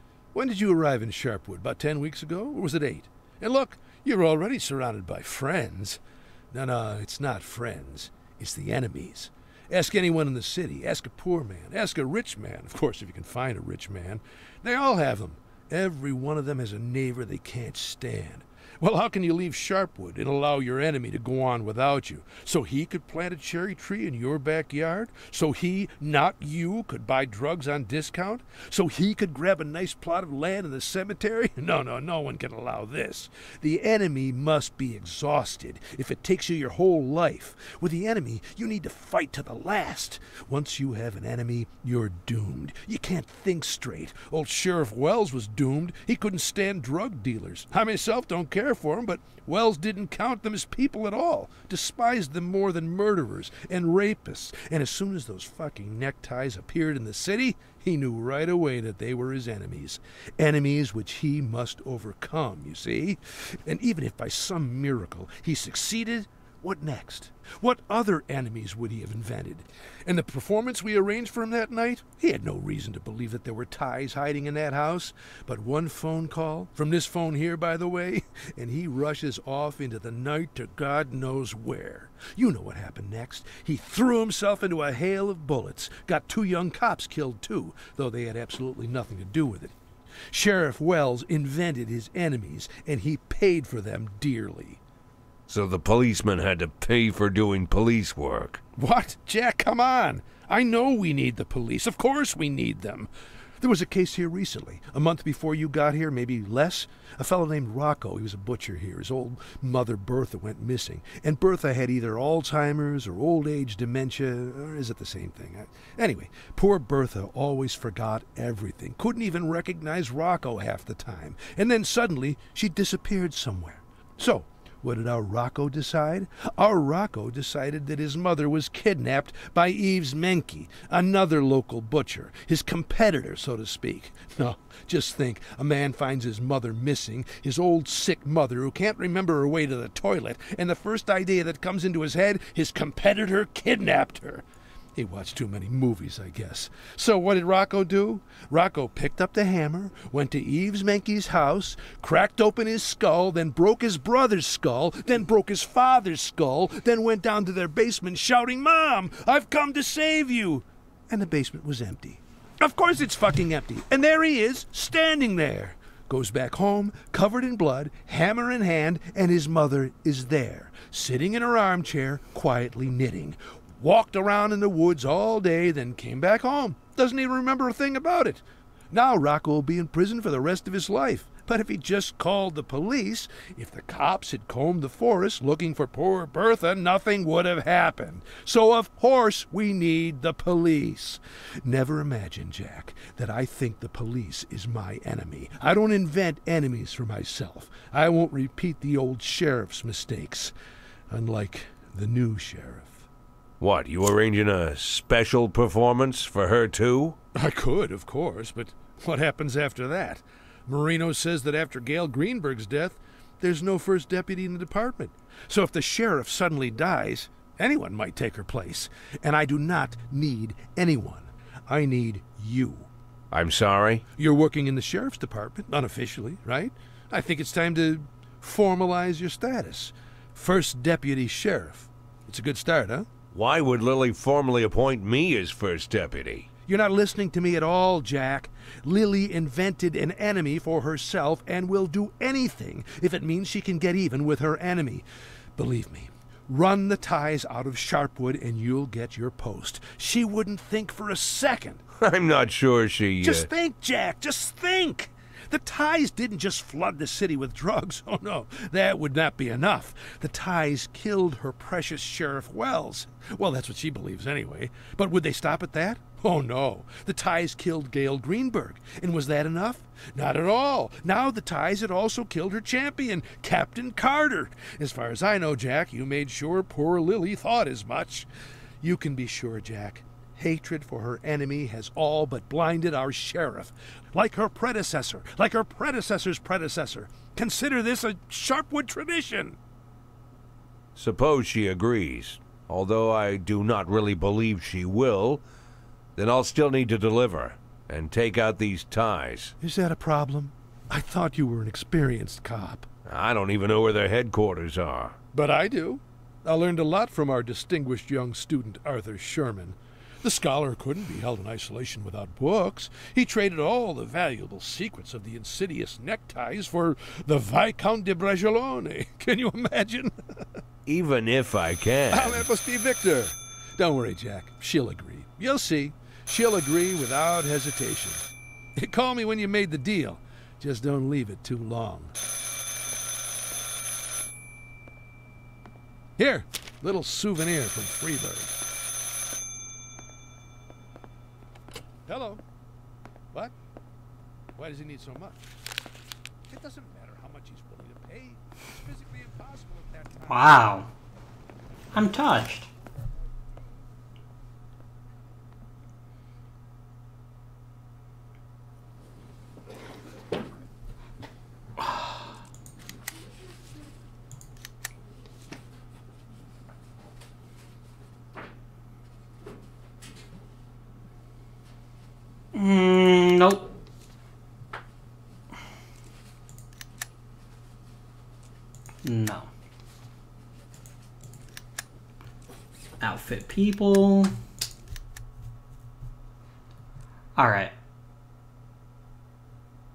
When did you arrive in Sharpwood? About ten weeks ago, or was it eight? And look, you're already surrounded by friends. No, no, it's not friends. It's the enemies. Ask anyone in the city. Ask a poor man. Ask a rich man. Of course, if you can find a rich man. They all have them. Every one of them has a neighbor they can't stand. Well, how can you leave Sharpwood and allow your enemy to go on without you? So he could plant a cherry tree in your backyard? So he, not you, could buy drugs on discount? So he could grab a nice plot of land in the cemetery? No, no, no one can allow this. The enemy must be exhausted if it takes you your whole life. With the enemy, you need to fight to the last. Once you have an enemy, you're doomed. You can't think straight. Old Sheriff Wells was doomed. He couldn't stand drug dealers. I myself don't care for them, but Wells didn't count them as people at all, despised them more than murderers and rapists. And as soon as those fucking neckties appeared in the city, he knew right away that they were his enemies. Enemies which he must overcome, you see? And even if by some miracle he succeeded, what next? What other enemies would he have invented? And the performance we arranged for him that night? He had no reason to believe that there were ties hiding in that house. But one phone call, from this phone here, by the way, and he rushes off into the night to God knows where. You know what happened next. He threw himself into a hail of bullets, got two young cops killed too, though they had absolutely nothing to do with it. Sheriff Wells invented his enemies, and he paid for them dearly. So the policeman had to pay for doing police work. What? Jack, come on. I know we need the police. Of course we need them. There was a case here recently, a month before you got here, maybe less. A fellow named Rocco, he was a butcher here. His old mother Bertha went missing, and Bertha had either Alzheimer's or old age dementia, or is it the same thing? Anyway, poor Bertha always forgot everything, couldn't even recognize Rocco half the time, and then suddenly she disappeared somewhere. So, what did our Rocco decide? Our Rocco decided that his mother was kidnapped by Eves Menke, another local butcher, his competitor, so to speak. No, just think a man finds his mother missing, his old sick mother who can't remember her way to the toilet, and the first idea that comes into his head, his competitor kidnapped her. He watched too many movies, I guess. So what did Rocco do? Rocco picked up the hammer, went to Eves Menke's house, cracked open his skull, then broke his brother's skull, then broke his father's skull, then went down to their basement shouting, Mom, I've come to save you! And the basement was empty. Of course it's fucking empty. And there he is, standing there. Goes back home, covered in blood, hammer in hand, and his mother is there, sitting in her armchair, quietly knitting walked around in the woods all day, then came back home. Doesn't even remember a thing about it. Now Rocco will be in prison for the rest of his life. But if he just called the police, if the cops had combed the forest looking for poor Bertha, nothing would have happened. So of course we need the police. Never imagine, Jack, that I think the police is my enemy. I don't invent enemies for myself. I won't repeat the old sheriff's mistakes. Unlike the new sheriff. What, you arranging a special performance for her too? I could, of course, but what happens after that? Marino says that after Gail Greenberg's death, there's no first deputy in the department. So if the sheriff suddenly dies, anyone might take her place. And I do not need anyone. I need you. I'm sorry? You're working in the sheriff's department, unofficially, right? I think it's time to formalize your status. First deputy sheriff. It's a good start, huh? Why would Lily formally appoint me as first deputy? You're not listening to me at all, Jack. Lily invented an enemy for herself and will do anything if it means she can get even with her enemy. Believe me, run the ties out of Sharpwood and you'll get your post. She wouldn't think for a second. I'm not sure she. Uh... Just think, Jack, just think. The ties didn't just flood the city with drugs. Oh no, that would not be enough. The ties killed her precious Sheriff Wells. Well, that's what she believes anyway. But would they stop at that? Oh no. The ties killed Gail Greenberg. And was that enough? Not at all. Now the ties had also killed her champion, Captain Carter. As far as I know, Jack, you made sure poor Lily thought as much. You can be sure, Jack, Hatred for her enemy has all but blinded our sheriff. Like her predecessor, like her predecessor's predecessor. Consider this a Sharpwood tradition. Suppose she agrees. Although I do not really believe she will, then I'll still need to deliver and take out these ties. Is that a problem? I thought you were an experienced cop. I don't even know where their headquarters are. But I do. I learned a lot from our distinguished young student, Arthur Sherman. The scholar couldn't be held in isolation without books. He traded all the valuable secrets of the insidious neckties for the Viscount de Bragelonne. Can you imagine? Even if I can. Oh, that must be Victor. Don't worry, Jack. She'll agree. You'll see. She'll agree without hesitation. Call me when you made the deal. Just don't leave it too long. Here, little souvenir from Freeburg. Hello. What? Why does he need so much? It doesn't matter how much he's willing to pay. It's physically impossible at that time. Wow. I'm touched. Mm, nope. No. Outfit people. All right.